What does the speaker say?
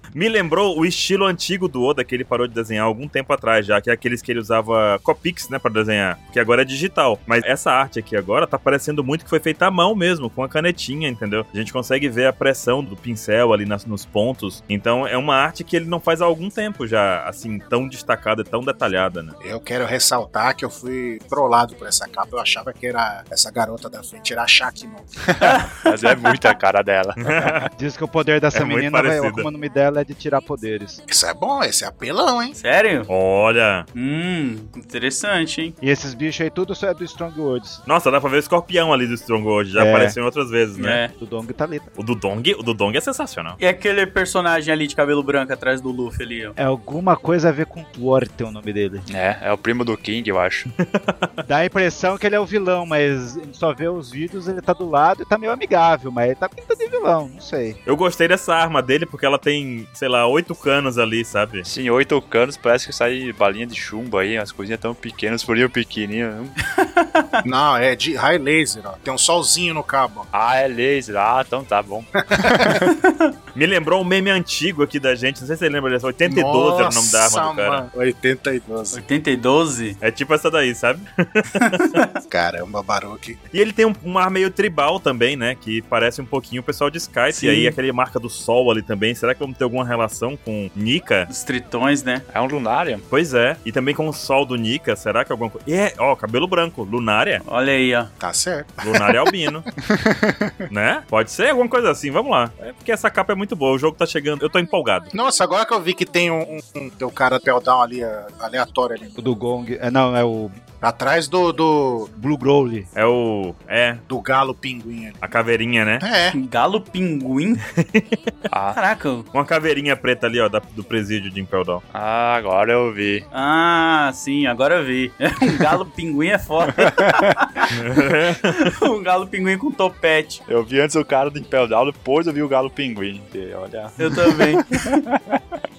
Me lembrou o estilo antigo do Oda, que ele parou de desenhar há algum tempo atrás já, que é aqueles que ele usava Copix, né, pra desenhar, que agora é digital. Mas essa arte aqui agora tá parecendo muito que foi feita à mão mesmo, com a canetinha, entendeu? A gente consegue ver a pressão do pincel ali nas- nos pontos. Então é uma arte que ele não faz há algum tempo já, assim, tão destacada, tão detalhada, né? Eu quero ressaltar que eu fui trollado por essa capa. Eu achava que era essa garota da frente, era a Shakimo. Mas é muita a cara dela. diz que o poder dessa É muito menina, vai, o parecida. Akuma no Mi dela é de tirar poderes. Isso é bom, esse é apelão, hein? Sério? Olha! Hum, interessante, hein? E esses bichos aí, tudo só é do Strong Words. Nossa, dá pra ver o escorpião ali do Strong hoje, já É. apareceu em outras vezes, né? É. Do Dong Talita. O do Dong, o do Dong é sensacional. E aquele personagem ali de cabelo branco atrás do Luffy ali, ó. É alguma coisa a ver com Thwart, é o nome dele. É, é o primo do King, eu acho. Dá a impressão que ele é o vilão, mas a gente só vê os vídeos, ele tá do lado e tá meio amigável, mas ele tá pinta de vilão, não sei. Eu gostei dessa arma dele porque ela tem, sei lá, oito canos ali, sabe? Sim, oito canos, parece que sai balinha de chumbo aí, umas coisinhas tão pequenas, furinho pequenininho. Não, é de raio laser, ó. Tem um solzinho no cabo. ó. Ah, é laser. Ah, então tá bom. Me lembrou um meme antigo aqui da gente, não sei se você lembra dessa, 82 era é o nome da arma do cara. mano. 82. 82? É tipo essa daí, sabe? Caramba, Baruque. E ele tem um, um ar meio tribal também, né? Que parece um pouquinho o pessoal de Skype. Sim. E aí aquele marca do sol ali também. Será que vamos ter alguma relação com Nika? Dos tritões, né? É um Lunarian? Pois é. E também com o sol do Nika, será que alguma coisa. É, ó, cabelo branco. Lunária? Olha aí, ó. Tá certo. Lunária albino. né? Pode ser alguma coisa assim, vamos lá. É porque essa capa é muito boa, o jogo tá chegando. Eu tô empolgado. Nossa, agora que eu vi que tem um, um, um tem um cara peldown ali, ah, aleatório ali. O do Gong. É, não, é o Atrás do, do, Blue Growly. É o. É, do galo pinguim ali. a caveirinha, né? É, Galo pinguim? Ah, Caraca. eu- Uma caveirinha preta ali, ó, da- do presídio de Impel Down. ah, agora eu vi. Ah, sim, agora eu vi. Um galo pinguim é foda. um galo pinguim com topete. Eu vi antes o cara do Impel Down, depois eu vi o Galo Pinguim. que, olha. Eu também.